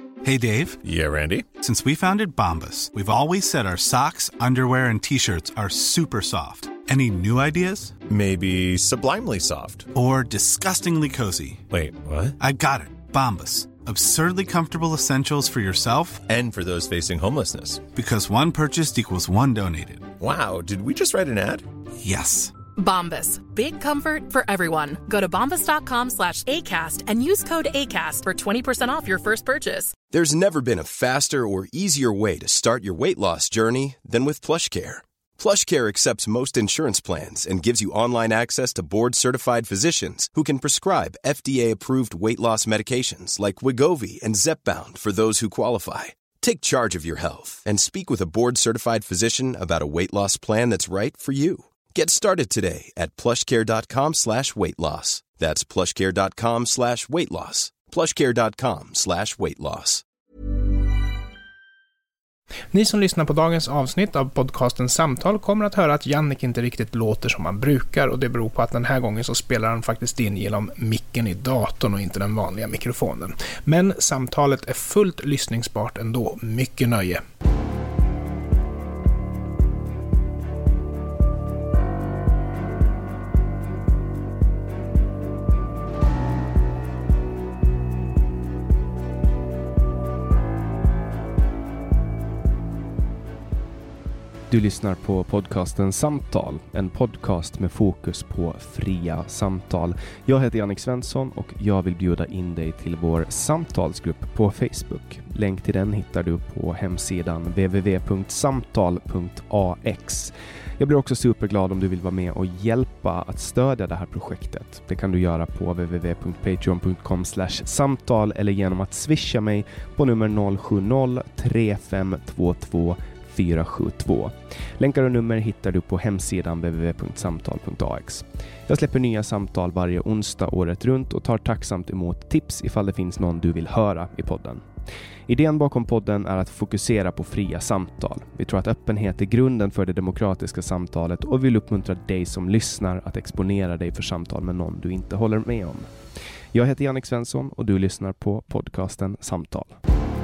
Hey, Dave. Yeah, Randy. Since we founded Bombus, we've always said our socks, underwear, and T-shirts are super soft. Any new ideas? Maybe sublimely soft. Or disgustingly cozy. Wait, what? I got it. Bombus. Absurdly comfortable essentials for yourself And for those facing homelessness. because one purchased equals one donated. Wow, did we just write an ad? Yes. Bombas. Big comfort for everyone. Go to bombas.com slash ACAST and use code ACAST for 20% off your first purchase. There's never been a faster or easier way to start your weight loss journey than with PlushCare. PlushCare accepts most insurance plans and gives you online access to board-certified physicians who can prescribe FDA-approved weight loss medications like Wigovi and Zepbound for those who qualify. Take charge of your health and speak with a board-certified physician about a weight loss plan that's right for you. Get started today at plushcare.com slash weight loss. That's plushcare.com slash weight loss. plushcare.com slash weight loss. Ni som lyssnar på dagens avsnitt av podcasten Samtal kommer att höra att Jannik inte riktigt låter som han brukar och det beror på att den här gången så spelar han faktiskt in genom micken i datorn och inte den vanliga mikrofonen. Men samtalet är fullt lyssningsbart ändå. Mycket nöje. Du lyssnar på podcasten Samtal, en podcast med fokus på fria samtal. Jag heter Jannik Svensson och jag vill bjuda in dig till vår samtalsgrupp på Facebook. Länk till den hittar du på hemsidan www.samtal.ax. Jag blir också superglad om du vill vara med och hjälpa att stödja det här projektet. Det kan du göra på www.patreon.com samtal eller genom att swisha mig på nummer 070-3522 472. Länkar och nummer hittar du på hemsidan www.samtal.ax. Jag släpper nya samtal varje onsdag året runt och tar tacksamt emot tips ifall det finns någon du vill höra i podden. Idén bakom podden är att fokusera på fria samtal. Vi tror att öppenhet är grunden för det demokratiska samtalet och vill uppmuntra dig som lyssnar att exponera dig för samtal med någon du inte håller med om. Jag heter Jannik Svensson och du lyssnar på podcasten Samtal.